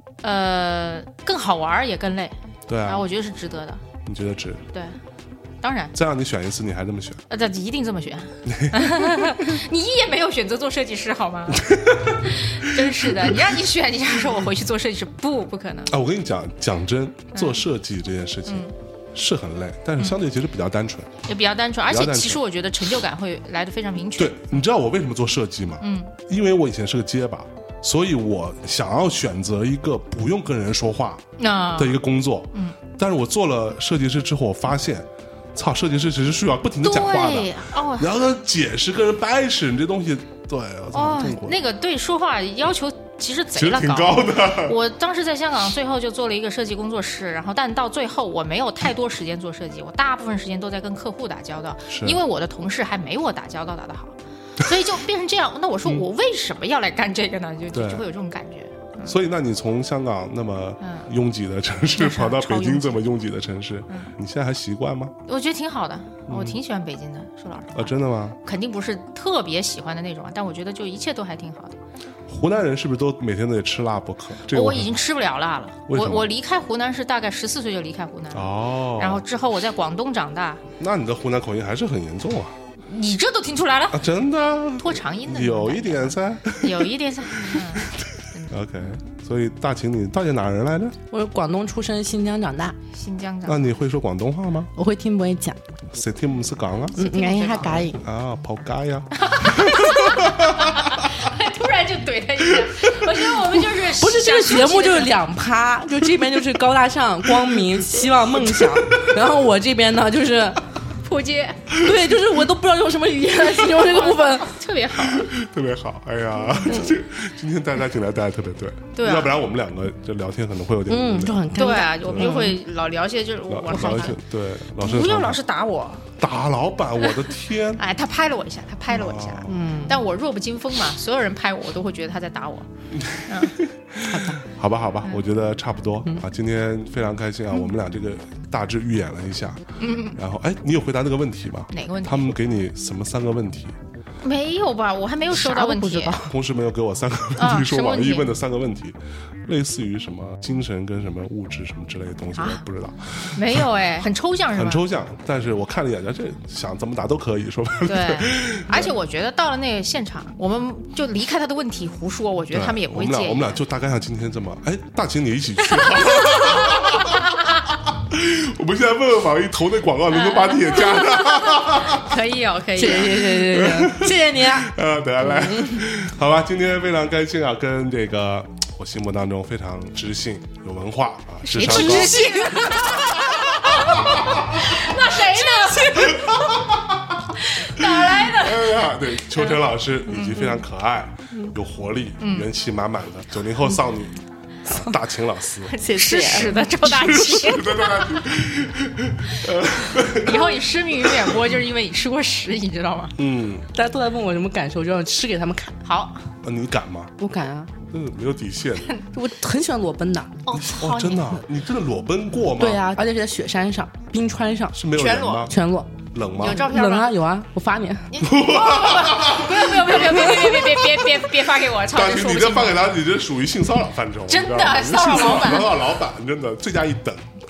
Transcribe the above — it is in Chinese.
呃，更好玩儿也更累，对然啊后，我觉得是值得的，你觉得值？对，当然，再让你选一次，你还这么选？呃，这一定这么选， 你一也没有选择做设计师好吗？ 真是的，你让你选，你想说我回去做设计师，不，不可能，嗯啊，我跟你讲，讲真，做设计这件事情、是很累，但是相对其实比较单纯。也比较单纯，而比较且单纯其实我觉得成就感会来的非常明确。对，你知道我为什么做设计吗？嗯，因为我以前是个结巴，所以我想要选择一个不用跟人说话那的一个工作。嗯，但是我做了设计师之后，我发现，操，设计师其实需要不停的讲话的嗯对，哦你要跟他解释、跟人掰扯，你这东西，对，我操，哦痛苦，那个对说话要求其实其贼实了挺高 的。我当时在香港，最后就做了一个设计工作室，然后但到最后我没有太多时间做设计，我大部分时间都在跟客户打交道是，因为我的同事还没我打交道打得好，所以就变成这样。那我说我为什么要来干这个呢？就嗯对就会有这种感觉。所以，那你从香港那么嗯拥挤的城市那是跑到超北京拥嗯这么拥挤的城市，你现在还习惯吗？我觉得挺好的，我挺喜欢北京的，说老实嗯啊，话，真的吗？肯定不是特别喜欢的那种啊，但我觉得就一切都还挺好的。哦湖南人是不是都每天都得吃辣不可？这个我很已经吃不了辣了，为什我么我离开湖南是大概十四岁就离开湖南了，哦，然后之后我在广东 长大，那你的湖南口音还是很严重啊！你这都听出来了，啊，真的，拖长音的那种有感一觉点噻。有一点像，嗯， OK，所以大秦，你到底哪人来着？我是广东出生，新疆长大，新疆那长。你会说广东话吗？我会听不会讲。谁听不是讲啊？嗯，听不会讲俺一下答应。啊，跑街呀！ 突然就怼他一下，我觉得我们就是 不是这个想节休息目的就是时候两趴，就这边就是高大上、光明、希望、梦想，然后我这边呢就是，扑街，对，就是我都不知道用什么语言来形容这个部分。特别好。特别好，哎呀，这 今天大家请来，大家特别对，嗯对啊要不然我们两个这聊天可能会有点无嗯，就聊很尴对尬。啊，我们就会老聊些就是我老我好老是烦，对老师不要老是打我。！打老板，我的天哎，他拍了我一下，他拍了我一下，哦嗯，但我弱不禁风嘛，所有人拍我，我都会觉得他在打我。好吧，好吧，嗯我觉得差不多啊。今天非常开心啊，我们俩这个大致预演了一下，嗯，然后哎，你有回答那个问题吗？哪个问题他们给你什么三个问题？没有吧？我还没有收到问啥都不题知道。同事们又给我三个问题，啊说什么网问题易问的三个问题，类似于什么精神跟什么物质什么之类的啊东西，我也不知道，没有 哎，很抽象是吧？很抽象。但是我看了一眼，这想怎么答都可以，说白了。对，而且我觉得到了那个现场，我们就离开他的问题胡说，我觉对得他们也不我会们俩介我意们。俩就大概像今天这么，哎，大秦你一起去。 我们现在问问网易投那广告能不能把你也加上？可以哦，可以谢。谢谢谢谢谢谢谢你啊， 啊，得嘞，嗯 好吧，今天非常开心啊，跟这个我心目当中非常知性、有文化啊，智商高。信？那谁呢？哪来的？哎呀，对， 秋晨老师以嗯及非常可爱、有活力、元气满满的九零后少女嗯大秦老师。 谢吃屎的赵大奇，以后你失明于远播，就是因为你吃过屎，你知道吗？嗯，大家都在问我什么感受，就让我吃给他们看。好，呃你敢吗？我敢啊，真的没有底线。我很喜欢裸奔的。我操哇，真哦的啊，你你！真的裸奔过吗？对，啊，而且是在雪山上、冰川上，是没有人吗？全裸，冷吗有？照片冷啊吗？有啊，我发你。 不要不要不要不要别别别别别别别别发给我，操！大这秦，说你不这清发给他，你这属于性骚扰范畴。真的你知道吗性骚扰老板骚扰老板，真的罪加一等。